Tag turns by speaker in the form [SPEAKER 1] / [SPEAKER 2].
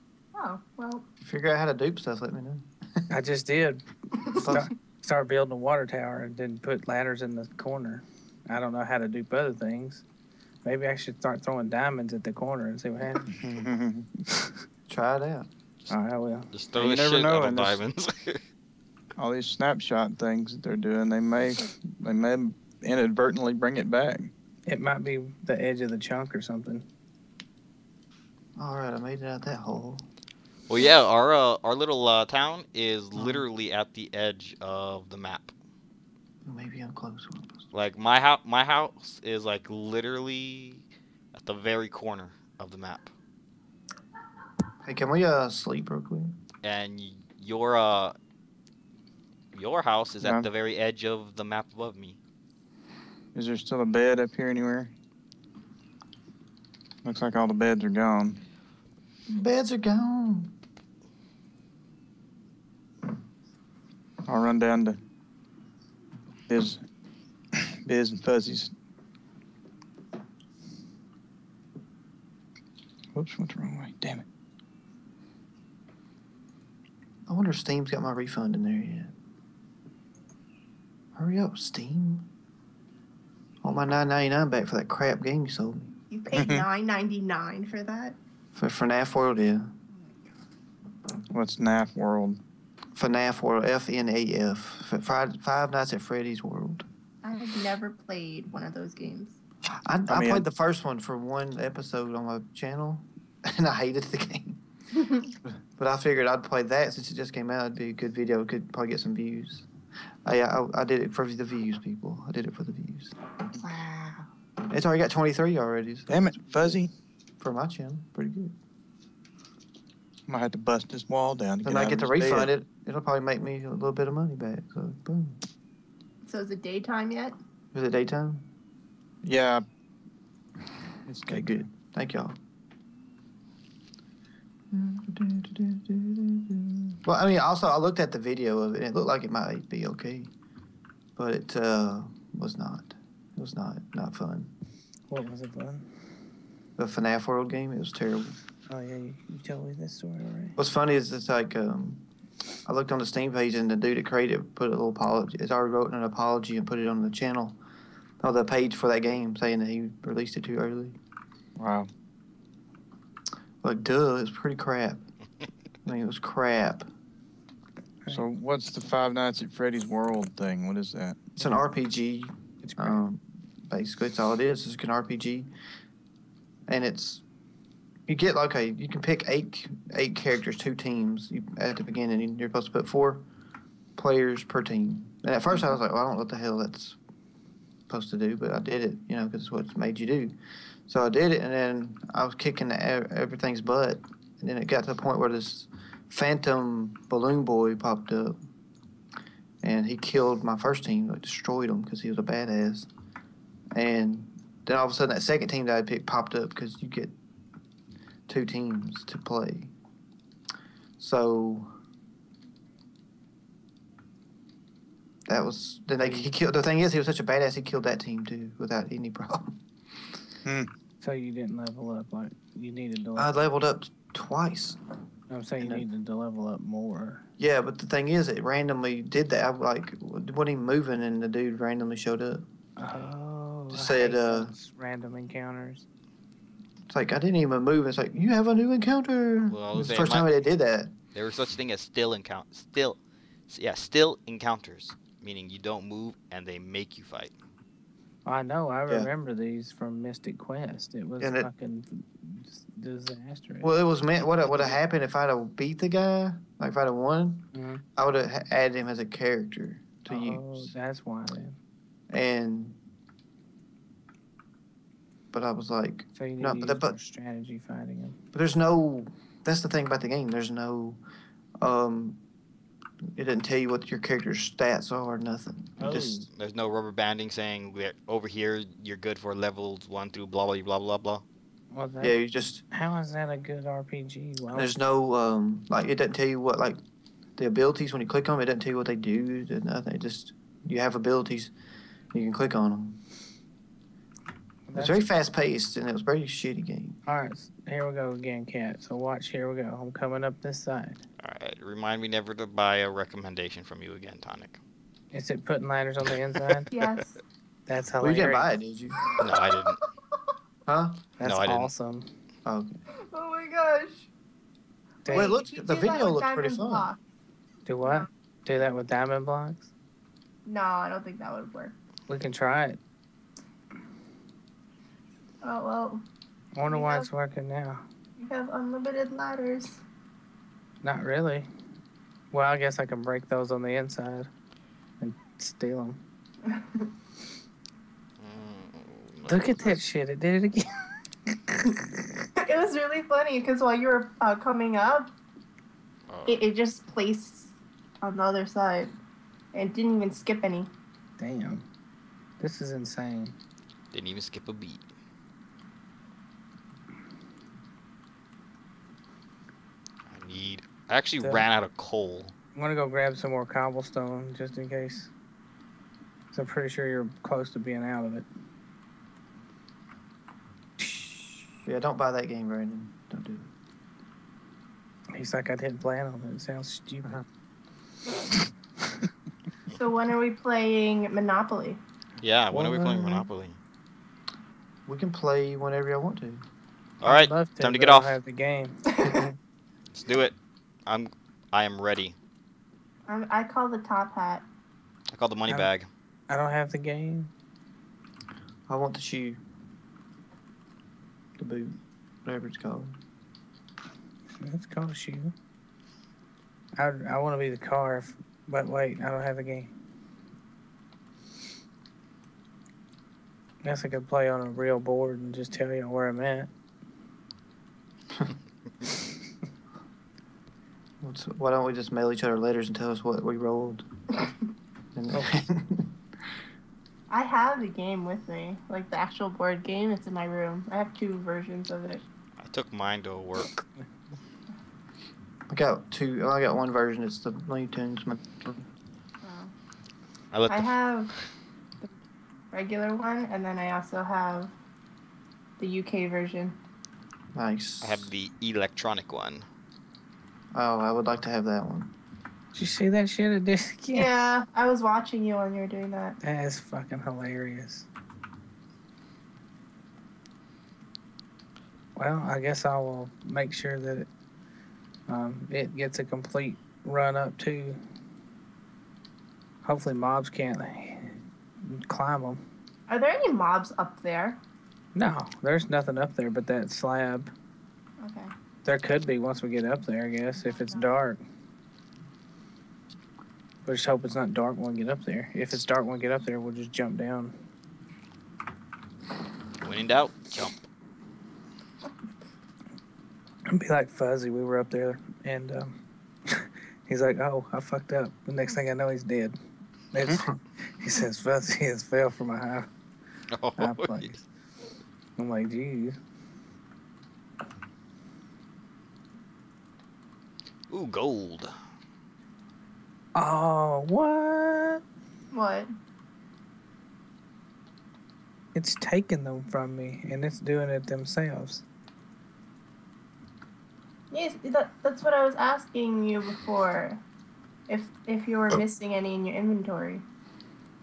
[SPEAKER 1] Oh, well.
[SPEAKER 2] Figure out how to dupe stuff, let me know.
[SPEAKER 3] I just did start, start building a water tower and then put ladders in the corner. I don't know how to dupe other things. Maybe I should start throwing diamonds at the corner and see what happens.
[SPEAKER 2] try it out.
[SPEAKER 3] All right, I will.
[SPEAKER 4] Just throw
[SPEAKER 5] You
[SPEAKER 4] the
[SPEAKER 5] never
[SPEAKER 4] shit
[SPEAKER 5] know
[SPEAKER 4] out of diamonds.
[SPEAKER 5] All these snapshot things that they're doing, they may they may inadvertently bring it back.
[SPEAKER 3] It might be the edge of the chunk or something.
[SPEAKER 2] All right, I made it out that hole.
[SPEAKER 4] well, yeah, our uh, our little uh, town is
[SPEAKER 2] Uh-huh.
[SPEAKER 4] literally at the edge of the map.
[SPEAKER 2] Maybe I'm close.
[SPEAKER 4] Like my house, my house is like literally at the very corner of the map,
[SPEAKER 2] Hey, can we uh sleep real quick?
[SPEAKER 4] and y- your uh your house is
[SPEAKER 5] Yeah.
[SPEAKER 4] at the very edge of the map above me.
[SPEAKER 5] Is there still a bed up here anywhere? Looks like all the beds are gone.
[SPEAKER 2] Beds are gone.
[SPEAKER 5] I'll run down to Biz, Biz and Fuzzies. Whoops, went the wrong way. Damn it.
[SPEAKER 2] I wonder if Steam's got my refund in there yet. Hurry up, Steam. I want my nine ninety nine back for that crap game you sold me.
[SPEAKER 1] You paid mm-hmm. nine ninety nine for that?
[SPEAKER 2] For FNAF World, yeah.
[SPEAKER 5] What's NAF World?
[SPEAKER 2] FNAF World, F N A F. F- Five, Five Nights at Freddy's World.
[SPEAKER 1] I've never played one of those games.
[SPEAKER 2] I, I,
[SPEAKER 5] mean-
[SPEAKER 2] played the first one for one episode on my channel, and I hated the game. But I figured I'd play that since it just came out. It'd be a good video. Could probably get some views. I, I, I did it for the views, people. I did it for the views.
[SPEAKER 1] wow.
[SPEAKER 2] It's already got 23 already so
[SPEAKER 5] Damn it, Fuzzy.
[SPEAKER 2] for my channel. Pretty good.
[SPEAKER 5] I might have to bust this wall down. To
[SPEAKER 2] Then
[SPEAKER 5] get
[SPEAKER 2] I
[SPEAKER 5] out
[SPEAKER 2] get to
[SPEAKER 5] of this bed.
[SPEAKER 2] refund it. It'll probably make me a little bit of money back. So, boom.
[SPEAKER 1] So is it daytime yet?
[SPEAKER 2] Is it daytime?
[SPEAKER 5] Yeah. It's
[SPEAKER 2] Okay, good. Thank y'all. Well, I mean, also I looked at the video of it. and It looked like it might be okay, but it uh, was not. It was not not fun.
[SPEAKER 3] What was it fun?
[SPEAKER 2] The FNAF World game, it was terrible.
[SPEAKER 3] Oh yeah, you, you told me this story already.
[SPEAKER 2] What's funny is it's like um, I looked on the Steam page and the dude that created it put a little apology. It's already wrote an apology and put it on the channel, on the page for that game, saying that he released it too early.
[SPEAKER 5] Wow.
[SPEAKER 2] Like, duh, it's pretty crap. I mean, it was crap.
[SPEAKER 5] So what's the Five Nights at Freddy's World thing? What is that?
[SPEAKER 2] It's an RPG.
[SPEAKER 3] It's great.
[SPEAKER 2] Um, basically, it's all it is. It's an RPG, and it's you get like a you can pick eight eight characters, two teams you, at the beginning. You're supposed to put four players per team. And at first, I was like, well, I don't know what the hell that's supposed to do, but I did it, you know, because it's what's made you do. So I did it, and then I was kicking everything's butt, and then it got to the point where this phantom balloon boy popped up and he killed my first team, like destroyed him because he was a badass. And then all of a sudden, that second team that I picked popped up because you get two teams to play. So that was then they he killed. The thing is, he was such a badass. He killed that team too without any problem.
[SPEAKER 3] So you didn't level up like you needed to.
[SPEAKER 2] I leveled up twice.
[SPEAKER 3] I'm saying you
[SPEAKER 2] and
[SPEAKER 3] needed to level up more.
[SPEAKER 2] Yeah, but the thing is, it randomly did that. I like wasn't even moving, and the dude randomly showed up.
[SPEAKER 3] Oh, I
[SPEAKER 2] Said,
[SPEAKER 3] hate
[SPEAKER 2] uh,
[SPEAKER 3] those random encounters.
[SPEAKER 2] It's like I didn't even move. It's like you have a new encounter.
[SPEAKER 4] Well, I
[SPEAKER 2] It
[SPEAKER 4] was
[SPEAKER 2] was the first
[SPEAKER 4] my-
[SPEAKER 2] time they did that.
[SPEAKER 4] There was such thing as still encounter, still, yeah, still encounters, meaning you don't move and they make you fight.
[SPEAKER 3] I know. I
[SPEAKER 2] Yeah.
[SPEAKER 3] remember these from Mystic Quest. It was
[SPEAKER 2] And it-
[SPEAKER 3] fucking dis- disaster.
[SPEAKER 2] Well, it was meant. What would have happened if I'd have beat the guy? Like if I'd have won,
[SPEAKER 3] Mhm.
[SPEAKER 2] I would have added him as a character to
[SPEAKER 3] oh,
[SPEAKER 2] use.
[SPEAKER 3] that's why then.
[SPEAKER 2] And but I was like,
[SPEAKER 3] So you need
[SPEAKER 2] No,
[SPEAKER 3] to
[SPEAKER 2] but
[SPEAKER 3] use
[SPEAKER 2] the- but-
[SPEAKER 3] more strategy fighting him.
[SPEAKER 2] but there's no that's the thing about the game. There's no, um, it doesn't tell you what your character's stats are. Or nothing.
[SPEAKER 3] Oh.
[SPEAKER 2] just
[SPEAKER 4] There's no rubber banding saying that over here you're good for levels one through blah blah blah blah blah.
[SPEAKER 3] Well, that,
[SPEAKER 2] yeah. You just
[SPEAKER 3] How is that a good RPG? Well,
[SPEAKER 2] there's no um like it doesn't tell you what like the abilities when you click on them. It doesn't tell you what they do. and Nothing. It just you have abilities. You can click on them. It's
[SPEAKER 3] was
[SPEAKER 2] very fast paced and it was a very shitty game.
[SPEAKER 3] All right, here we go again, cat. So watch, here we go. I'm coming up this side.
[SPEAKER 4] All right, remind me never to buy a recommendation from you again, Tonic.
[SPEAKER 3] Is it putting ladders on the inside?
[SPEAKER 1] Yes.
[SPEAKER 3] That's
[SPEAKER 2] Well, you
[SPEAKER 3] hilarious.
[SPEAKER 2] didn't buy it, did you?
[SPEAKER 4] No, I didn't.
[SPEAKER 2] Huh?
[SPEAKER 3] That's
[SPEAKER 4] No, I didn't.
[SPEAKER 3] awesome.
[SPEAKER 2] Oh, okay.
[SPEAKER 1] oh my gosh.
[SPEAKER 3] Dang.
[SPEAKER 2] Well, it looks- the video
[SPEAKER 1] with
[SPEAKER 2] looks pretty fun.
[SPEAKER 1] block.
[SPEAKER 3] Do what? Do that with diamond blocks?
[SPEAKER 1] No, I don't think that would work.
[SPEAKER 3] We can try it.
[SPEAKER 1] Oh well,
[SPEAKER 3] I wonder
[SPEAKER 1] We
[SPEAKER 3] why
[SPEAKER 1] have-
[SPEAKER 3] it's working now.
[SPEAKER 1] you have unlimited ladders.
[SPEAKER 3] Not really. Well, I guess I can break those on the inside and steal them.
[SPEAKER 4] Mm,
[SPEAKER 3] Look at that shit. It did it again.
[SPEAKER 1] it was really funny because while you were uh, coming up,
[SPEAKER 4] uh,
[SPEAKER 1] it, it just placed on the other side. and didn't even skip any.
[SPEAKER 3] Damn. This is insane.
[SPEAKER 4] Didn't even skip a beat. I need. I actually
[SPEAKER 3] The-
[SPEAKER 4] ran out of coal.
[SPEAKER 3] I'm gonna go grab some more cobblestone just in case. So I'm pretty sure you're close to being out of it.
[SPEAKER 2] Yeah, don't buy that game, Brandon. Don't do it.
[SPEAKER 3] He's like, I didn't plan on it. It sounds stupid. Uh-huh.
[SPEAKER 1] So when are we playing Monopoly?
[SPEAKER 4] Yeah, when are we playing
[SPEAKER 3] uh-huh.
[SPEAKER 4] Monopoly?
[SPEAKER 2] We can play whenever y'all want to.
[SPEAKER 4] All right,
[SPEAKER 3] I'd love
[SPEAKER 4] time to
[SPEAKER 3] but
[SPEAKER 4] get
[SPEAKER 3] I don't. Have the game.
[SPEAKER 4] let's do it. I'm. I am ready.
[SPEAKER 1] I'm, I call the top hat.
[SPEAKER 4] I call the money
[SPEAKER 3] Uh,
[SPEAKER 4] bag.
[SPEAKER 3] I don't have the game.
[SPEAKER 2] I want the shoe. The boot. Whatever it's called.
[SPEAKER 3] It's called a shoe. I I want to be the car, if, but wait, I don't have the game. Guess I could play on a real board and just tell you where I'm at.
[SPEAKER 2] What's, why don't we just mail each other letters and tell us what we rolled?
[SPEAKER 1] I have the game with me, like the actual board game. It's in my room. I have two versions of it.
[SPEAKER 4] I took mine to work.
[SPEAKER 2] I got two. oh, I got one version. It's the Looney Tunes. mon-
[SPEAKER 4] I let
[SPEAKER 1] I have the regular one, and then I also have the UK version.
[SPEAKER 2] Nice.
[SPEAKER 4] I have the electronic one.
[SPEAKER 2] Oh, I would like to have that one.
[SPEAKER 3] Did you see that shit? It did again.
[SPEAKER 1] Yeah, I was watching you when you were doing that.
[SPEAKER 3] That is fucking hilarious. Well, I guess I will make sure that it, um, it gets a complete run up to. Hopefully, mobs can't climb them.
[SPEAKER 1] Are there any mobs up there?
[SPEAKER 3] No, there's nothing up there but that slab. There could be once we get up there, I guess, if it's dark. But just hope it's not dark when we get up there. If it's dark when we get up there, we'll just jump down.
[SPEAKER 4] When in doubt, jump.
[SPEAKER 3] It'd be like Fuzzy. We were up there, and um, he's like, "Oh, I fucked up." The next thing I know, he's dead. That's, he says, "Fuzzy has fell from a high,
[SPEAKER 4] Oh,
[SPEAKER 3] high place." I'm like, "Geez."
[SPEAKER 4] Ooh, gold.
[SPEAKER 3] Oh, what?
[SPEAKER 1] What?
[SPEAKER 3] It's taking them from me, and it's doing it themselves.
[SPEAKER 1] Yes, that, that's what I was asking you before. If if you were oh. missing any in your inventory.